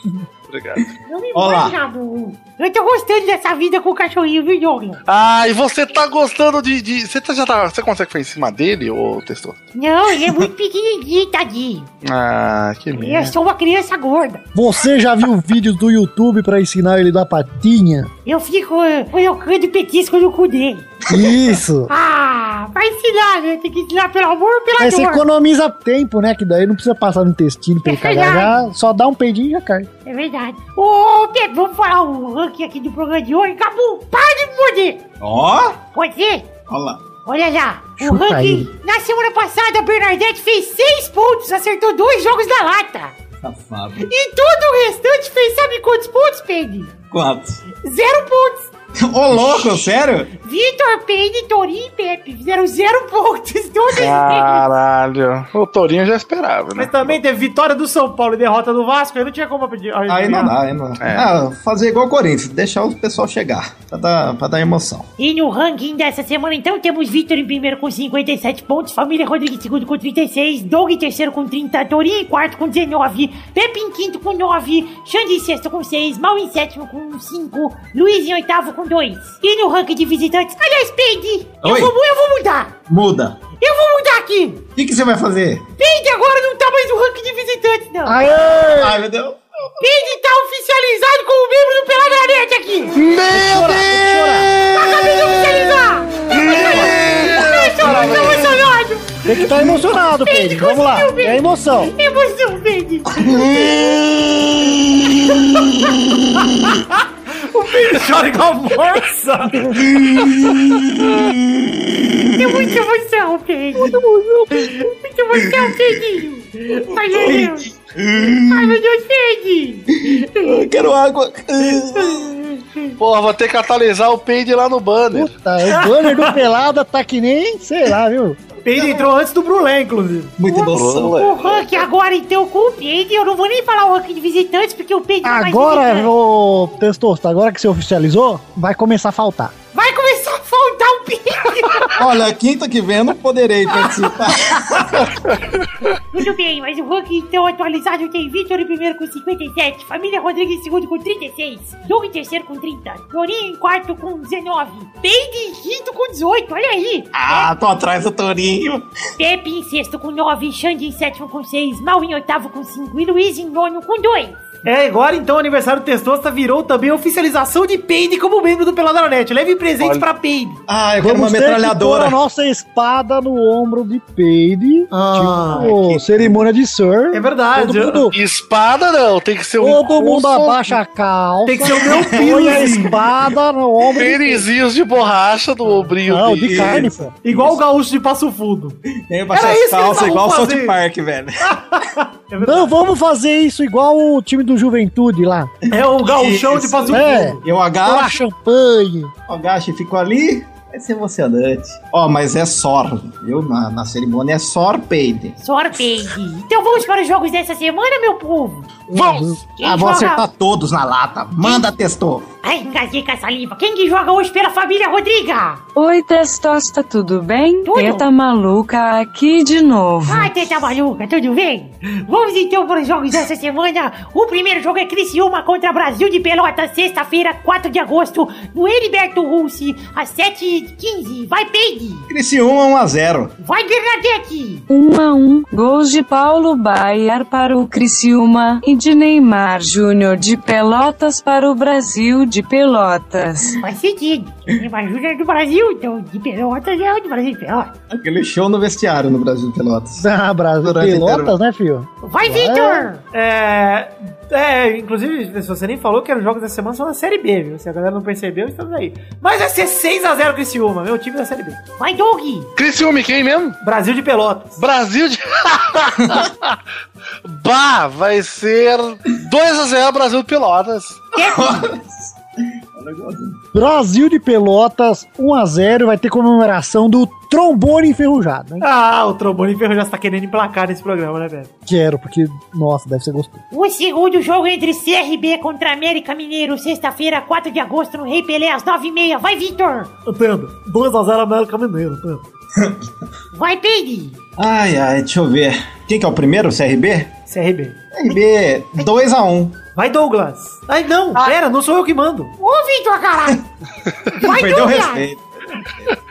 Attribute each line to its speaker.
Speaker 1: Obrigado.
Speaker 2: Não me
Speaker 3: Olá.
Speaker 2: morde, Gabu. Eu tô gostando dessa vida com o cachorrinho, viu, Douglas?
Speaker 1: Ah, e você tá gostando de. de- você tá- já tá. Você consegue ficar em cima dele, ô Testoso?
Speaker 2: Não, ele é muito pequenininho, tadinho.
Speaker 1: Ah, que
Speaker 2: Eu
Speaker 1: lindo.
Speaker 2: sou uma criança gorda.
Speaker 4: Você já viu vídeos do YouTube pra ensinar ele da patinha?
Speaker 2: Eu fico eh, colocando petisco no cu dele.
Speaker 4: Isso!
Speaker 2: Ah, vai ensinar, né? Tem que ensinar pelo amor ou pela
Speaker 4: Aí você
Speaker 2: dor.
Speaker 4: economiza tempo, né? Que daí não precisa passar no intestino pra ele
Speaker 2: É
Speaker 4: cagar.
Speaker 2: verdade.
Speaker 4: Já só dá um peidinho e já cai.
Speaker 2: É verdade. Ô, Pedro, vamos falar o ranking aqui do programa de hoje. Acabou, para de me foder.
Speaker 3: Ó!
Speaker 2: Pode ser?
Speaker 3: Olha lá.
Speaker 2: Olha lá, o
Speaker 4: Chupa
Speaker 2: ranking...
Speaker 4: ele.
Speaker 2: Na semana passada, a Bernadette fez seis pontos, acertou dois jogos da lata.
Speaker 3: Safado.
Speaker 2: E todo o restante fez sabe quantos pontos, Pedro?
Speaker 3: Quantos?
Speaker 2: Zero pontos.
Speaker 3: Ô, louco, sério?
Speaker 2: Vitor Peine, Torinho e Pepe fizeram zero pontos. Todos
Speaker 1: Ah.
Speaker 2: eles.
Speaker 1: Caralho. O Torinho já esperava, né?
Speaker 5: Mas tá- também teve vitória do São Paulo e derrota do Vasco, aí não tinha como pedir.
Speaker 3: Aí não dá, aí não dá.
Speaker 1: É.
Speaker 3: Ah, fazer igual o Corinthians, deixar o pessoal chegar, pra dar, pra dar emoção.
Speaker 2: E no ranking dessa semana, então, temos Vitor em primeiro com 57 pontos, Família Rodrigues em segundo com 36, Doug em terceiro com 30, Torinho em quarto com 19, Pepe em quinto com 9, Xande em sexto com 6, Mal em sétimo com 5, Luiz em oitavo com 2. E no ranking de visitantes, aliás, Peide, eu
Speaker 3: Oi.
Speaker 2: vou, mu- eu vou mudar,
Speaker 3: Muda.
Speaker 2: eu vou mudar aqui.
Speaker 3: O que, que você vai fazer?
Speaker 2: Peide agora não tá mais no ranking de visitantes, não.
Speaker 3: Ai, meu Deus.
Speaker 2: Peide tá oficializado como membro do Peladranet aqui.
Speaker 1: Meu Deus!
Speaker 2: Acabei de oficializar. Deixa eu
Speaker 4: Tem que
Speaker 2: tô emocionado.
Speaker 4: estar emocionado, Pedro. Vamos lá.
Speaker 2: conseguiu, Pedro.
Speaker 4: É emoção.
Speaker 2: Emoção, Peide.
Speaker 5: Chora igual moça.
Speaker 2: Tem É muita emoção, Pedro. Muita emoção, Muita emoção, Pedrinho. Ai, meu Deus. Ai, meu Deus, Pedro.
Speaker 3: Quero água.
Speaker 1: Porra, vou ter que atualizar o Paid lá no banner.
Speaker 4: Puta, o banner do Pelada tá que nem, sei lá, viu?
Speaker 5: Peide entrou antes do Brulé, inclusive.
Speaker 3: Muita emoção.
Speaker 2: O ranking agora, então, com o Pedro. Eu não vou nem falar o ranking de visitantes, porque o Pedro é mais
Speaker 4: Agora,
Speaker 2: visitante.
Speaker 4: ô Testosta, agora que você oficializou, vai começar a faltar.
Speaker 2: Vai começar a faltar o Pedro.
Speaker 3: Olha, quinta que vem eu não poderei participar.
Speaker 2: Muito bem, mas o ranking, então, atualizado tem Vitor em primeiro com 57, Família Rodrigues em segundo com 36, Doug em terceiro com 30, Dorinho em quarto com 19, Pedro em quinto com 18, olha aí.
Speaker 3: Ah, tô atrás do Torinho.
Speaker 2: Pepe em sexto com nove, Xande em sétimo com seis, Mal em oitavo com cinco e Luiz em nono com dois.
Speaker 5: É, agora então o aniversário do Testosta virou também a oficialização de Peide como membro do Peladranet. Leve presente
Speaker 1: Olha.
Speaker 5: pra Peide.
Speaker 3: Ah, eu quero uma
Speaker 4: ter que pôr
Speaker 3: metralhadora.
Speaker 4: a nossa espada no ombro de Peide.
Speaker 5: Ah,
Speaker 4: tipo, cerimônia de Sir.
Speaker 5: É verdade.
Speaker 4: Todo mundo,
Speaker 1: Espada não, tem que ser um.
Speaker 4: todo mundo
Speaker 1: um-
Speaker 4: abaixa a calça.
Speaker 5: Tem que ser o meu
Speaker 4: Põe a
Speaker 5: pino.
Speaker 4: espada no ombro de Peide.
Speaker 1: Tênisinhos de borracha do ombrinho
Speaker 4: Não,
Speaker 1: dele.
Speaker 4: de carne, pô.
Speaker 5: Igual o gaúcho de Passo Fundo.
Speaker 3: Eu baixei
Speaker 5: Era
Speaker 3: as
Speaker 5: isso que eles
Speaker 3: calças
Speaker 5: estavam
Speaker 3: igual o South
Speaker 5: fazendo.
Speaker 3: Park, velho.
Speaker 4: Não, vamos fazer isso igual o time do Juventude lá.
Speaker 5: É o gauchão de Passo
Speaker 4: É.
Speaker 5: Fundo.
Speaker 3: Eu
Speaker 4: Tomar
Speaker 3: agacho,
Speaker 4: champanhe.
Speaker 3: agacho e fico ali. Vai ser emocionante. Ó, mas é sor. Eu, na, na cerimônia, é sor peide.
Speaker 2: Sorteio. Então vamos para os jogos dessa semana, meu povo.
Speaker 1: Vamos!
Speaker 2: Quem
Speaker 3: Ah, vou
Speaker 2: joga-
Speaker 3: acertar todos na lata. Manda, testou.
Speaker 2: Ai, engasguei com a saliva. Quem que joga hoje pela família Rodriga?
Speaker 6: Oi, Testosta, tudo bem?
Speaker 2: Tudo.
Speaker 6: Teta maluca aqui de novo.
Speaker 2: Ai, teta maluca, tudo bem? Vamos então para os jogos dessa semana. O primeiro jogo é Criciúma contra Brasil de Pelotas, sexta-feira, 4 de agosto, no Heriberto Russi, às 7h15. Vai, Peide!
Speaker 3: Criciúma 1 a 0
Speaker 2: Vai, Bernadette!
Speaker 6: 1 a 1, gols de Paulo Baiar para o Criciúma e de Neymar Júnior de Pelotas para o Brasil de Pelotas.
Speaker 2: Faz sentido. Neymar Júnior é do Brasil, então de Pelotas é do Brasil de Pelotas.
Speaker 3: Aquele show no vestiário no Brasil de Pelotas.
Speaker 4: Ah, Brasil.
Speaker 3: Durante
Speaker 4: Pelotas, né, filho?
Speaker 2: Vai, Vitor!
Speaker 5: É, é, inclusive, se você nem falou que os jogos dessa semana são da Série B, viu? Se a galera não percebeu, estamos aí. Mas vai ser 6x0 Criciúma, meu time da Série B.
Speaker 2: Vai, Doug!
Speaker 1: Criciúma, quem mesmo?
Speaker 5: Brasil de Pelotas.
Speaker 1: Brasil de. bah, vai ser 2x0 Brasil de Pelotas.
Speaker 4: Brasil de Pelotas, 1x0. Vai ter comemoração do trombone enferrujado, hein?
Speaker 5: Ah, o trombone ferro já está querendo emplacar nesse programa, né, velho?
Speaker 4: Quero, porque, nossa, deve ser gostoso.
Speaker 2: O segundo jogo é entre CRB contra América Mineiro, sexta-feira, 4 de agosto, no Rei Pelé, às 9h30. Vai, Vitor!
Speaker 5: Entendo. 2x0 América Mineiro, entendo.
Speaker 2: Vai, Peide!
Speaker 3: Ai, ai, deixa eu ver. Quem que é o primeiro? CRB?
Speaker 5: CRB.
Speaker 3: CRB 2 a 1
Speaker 5: Vai, Douglas. Ai, não, pera, não sou eu que mando.
Speaker 2: Ô, Vitor, caralho! Vai,
Speaker 3: Perdeu o
Speaker 2: Douglas!
Speaker 3: respeito.